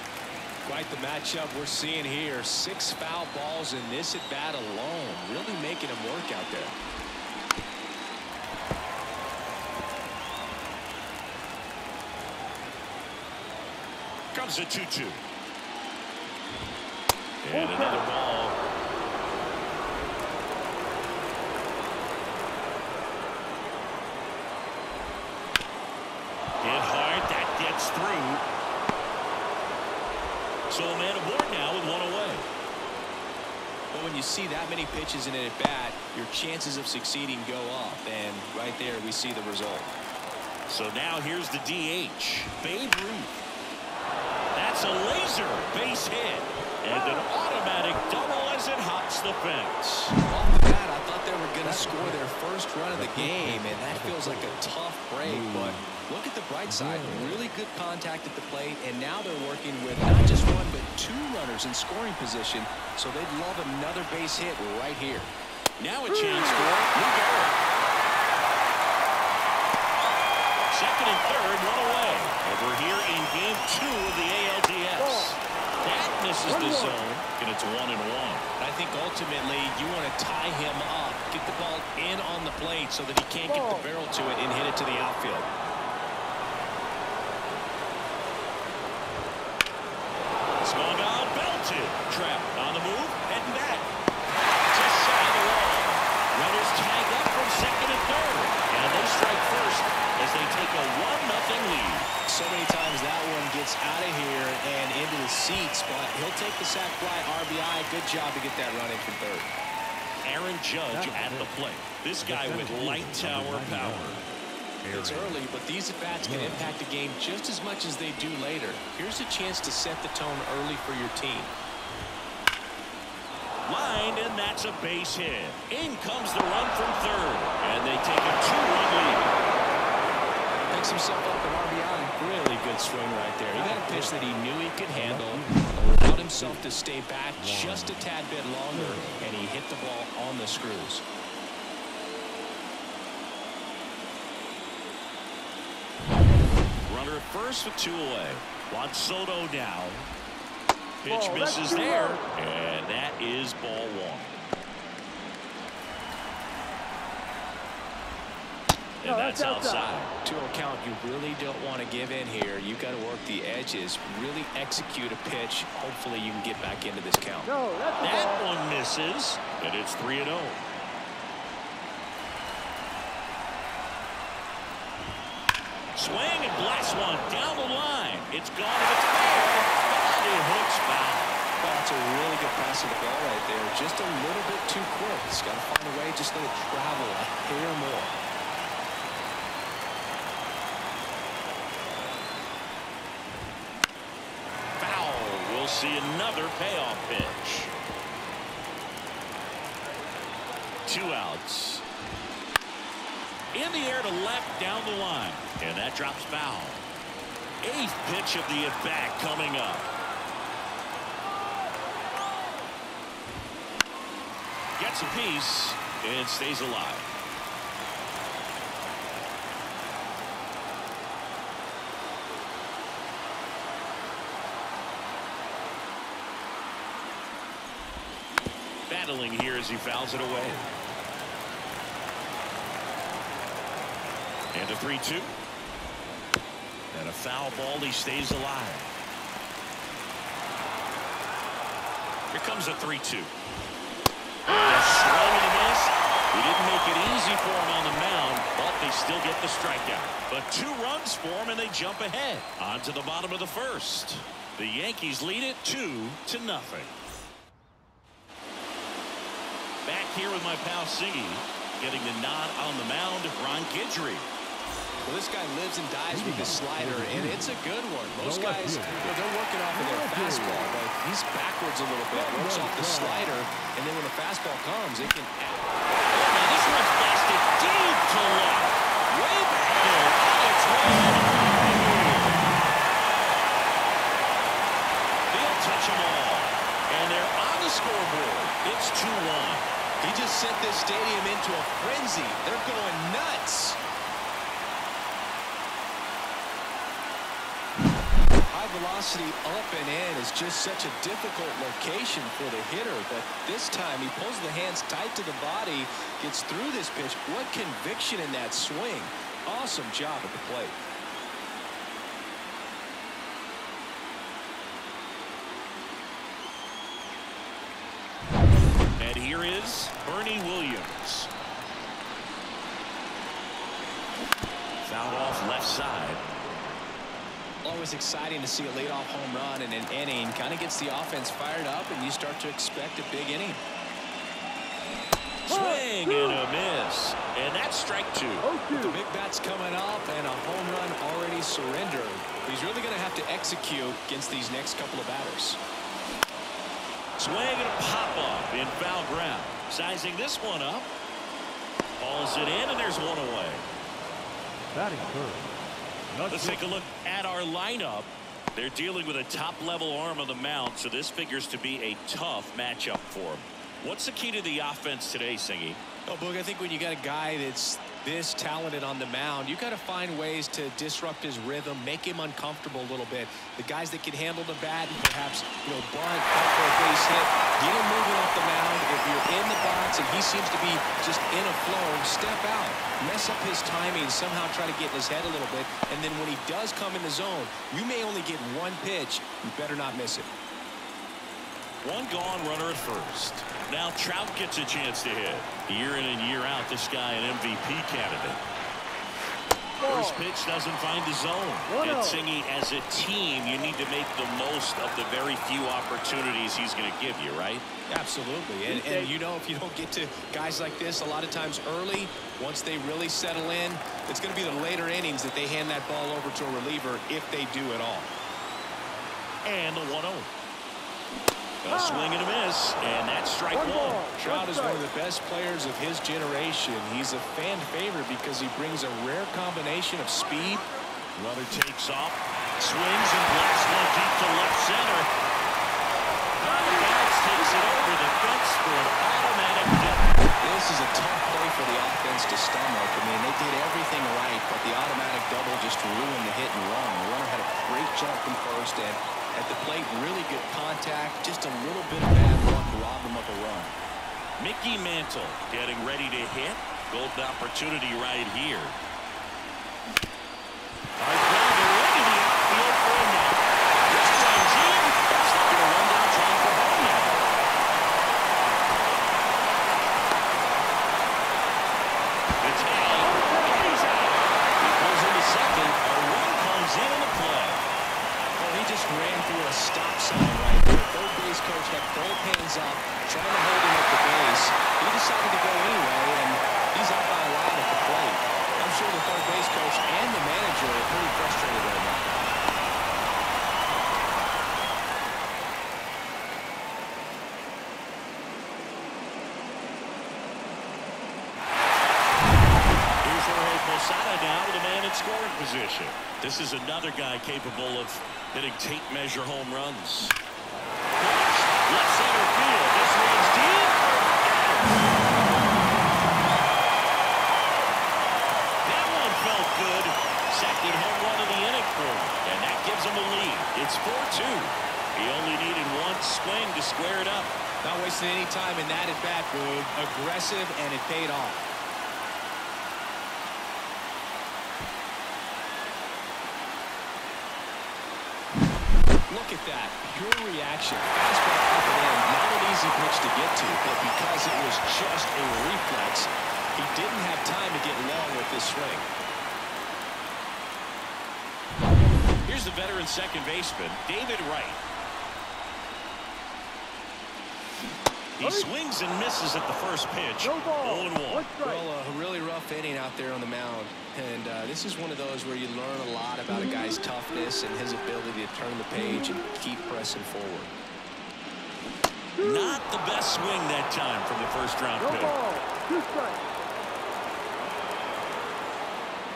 Quite the matchup we're seeing here. Six foul balls in this at bat alone. Really making him work out there. Comes a 2-2. And another ball. Hit hard. That gets through. So a man aboard now with one away. But when you see that many pitches in an at-bat, your chances of succeeding go up. And right there, we see the result. So now here's the DH, Babe Ruth. That's a laser base hit. And an automatic double as it hops the fence. Off the bat, I thought they were going to score their first run of the game, and that feels like a tough break. But look at the bright side. Really good contact at the plate, and now they're working with not just one, but two runners in scoring position, so they'd love another base hit right here. Now a chance for Lou Gehrig. Second and third, one away. And we're here in game two of the ALDS. Oh. That misses the zone, and it's one and one. I think ultimately you want to tie him up, get the ball in on the plate so that he can't get the barrel to it and hit it to the outfield. Swung on, belted. Trap on the move, heading back. Just shy of the wall. Runners tag up from second and third. And they strike first as they take a 1-0 lead. So many times that one gets out of here and into the seats, but he'll take the sac fly RBI. Good job to get that run in from third. Aaron Judge at the plate. This guy with light tower power. It's early, but these at-bats can impact the game just as much as they do later. Here's a chance to set the tone early for your team. Line, and that's a base hit. In comes the run from third, and they take a two-run lead. Picks himself up an RBI. Really good swing right there. He got a pitch that he knew he could handle, allowed himself to stay back just a tad bit longer, and he hit the ball on the screws. Runner at first with two away. Juan Soto now. Pitch misses there, and that is ball one. And No, that's that's outside. outside. To account, you really don't want to give in here. You've got to work the edges, really execute a pitch. Hopefully you can get back into this count. No, that's That ball. one misses, and it's 3 and 0. Swing and blast one down the line. It's gone and it's fair. It hooks foul. Well, that's a really good pass of the ball right there. Just a little bit too quick. He's got to find a way, just let it travel a hair more. Foul. We'll see another payoff pitch. Two outs. In the air to left down the line. And that drops foul. Eighth pitch of the at-bat coming up. Gets a piece and stays alive. Battling here as he fouls it away. And a 3-2. And a foul ball. He stays alive. Here comes a 3-2. A swing and a miss. He didn't make it easy for him on the mound, but they still get the strikeout. But two runs for him, and they jump ahead. On to the bottom of the first. The Yankees lead it two to nothing. Back here with my pal Siggy, getting the nod on the mound, Ron Guidry. Well, this guy lives and dies with his slider, and it's a good one. Most guys, you know, they're working off of their fastball, but he's backwards a little bit, works off the slider, and then when the fastball comes, it can Now oh, this one's blasted deep to left. Way back there. On its way. They'll touch them all. And they're on the scoreboard. It's 2-1. He just sent this stadium into a frenzy. They're going nuts. High velocity up and in is just such a difficult location for the hitter, but this time he pulls the hands tight to the body, gets through this pitch. What conviction in that swing. Awesome job at the plate. And here is Bernie Williams. Fouled off left side. always exciting to see a leadoff home run in an inning. Kind of gets the offense fired up, and you start to expect a big inning. Swing and a miss. And that's strike two. The big bat's coming up and a home run already surrendered. He's really going to have to execute against these next couple of batters. Swing and a pop up in foul ground. Sizing this one up. Balls it in and there's one away. Batting third. Not Let's take a look at our lineup. They're dealing with a top level arm on the mound so this figures to be a tough matchup for them. What's the key to the offense today, Singy? Oh, Boog, I think when you got a guy that's this talented on the mound, you got to find ways to disrupt his rhythm, make him uncomfortable a little bit. The guys that can handle the bat and perhaps, you know, bunt, up for a base hit, get him moving off the mound. If you're in the box and he seems to be just in a flow, step out, mess up his timing, somehow try to get in his head a little bit. And then when he does come in the zone, you may only get one pitch. You better not miss it. One gone runner at first. Now Trout gets a chance to hit. Year in and year out, this guy an MVP candidate. First pitch doesn't find the zone. One And. Singy, as a team, you need to make the most of the very few opportunities he's going to give you, right? Absolutely. And, and you know, if you don't get to guys like this a lot of times early, once they really settle in, it's going to be the later innings that they hand that ball over to a reliever if they do at all. And the 1-0. A swing and a miss, and that's strike One one. ball. Trout is one of the best players of his generation. He's a fan favorite because he brings a rare combination of speed. Runner takes off, swings and blasts one deep to left center. Bounce takes it over the fence for an automatic double. This is a tough play for the offense to stomach. I mean, they did everything right, but the automatic double just ruined the hit and run. The runner had a great jump from first, and at the plate, really good contact. Just a little bit of bad luck robbed him of a run. Mickey Mantle getting ready to hit. Golden opportunity right here. High grounder into the outfield for a knock. This one's in. That's not going to run down trying for home now. The tag, and he's out. He goes into second. A run comes in on the play. Well, he just ran through a stop sign right there. Third base coach had both hands up, trying to hold him at the base. He decided to go anyway, and he's out by a lot at the plate. I'm sure the third base coach and the manager are pretty frustrated right now. Here's Jorge Posada now with a man in scoring position. This is another guy capable hitting tape measure home runs. Left center field. This one's deep. That one felt good. Second home run of the inning for him. And that gives him a lead. It's 4-2. He only needed one swing to square it up. Not wasting any time in that at bat, Boog. Aggressive, and it paid off. Look at that. Pure reaction. Fastball up and in. Not an easy pitch to get to, but because it was just a reflex, he didn't have time to get long with this swing. Here's the veteran second baseman, David Wright. He swings and misses at the first pitch. No ball. 0-1. One. Well, a really rough inning out there on the mound. And uh, this is one of those where you learn a lot about a guy's toughness and his ability to turn the page and keep pressing forward. Not the best swing that time from the first round No pick. ball. Two strikes.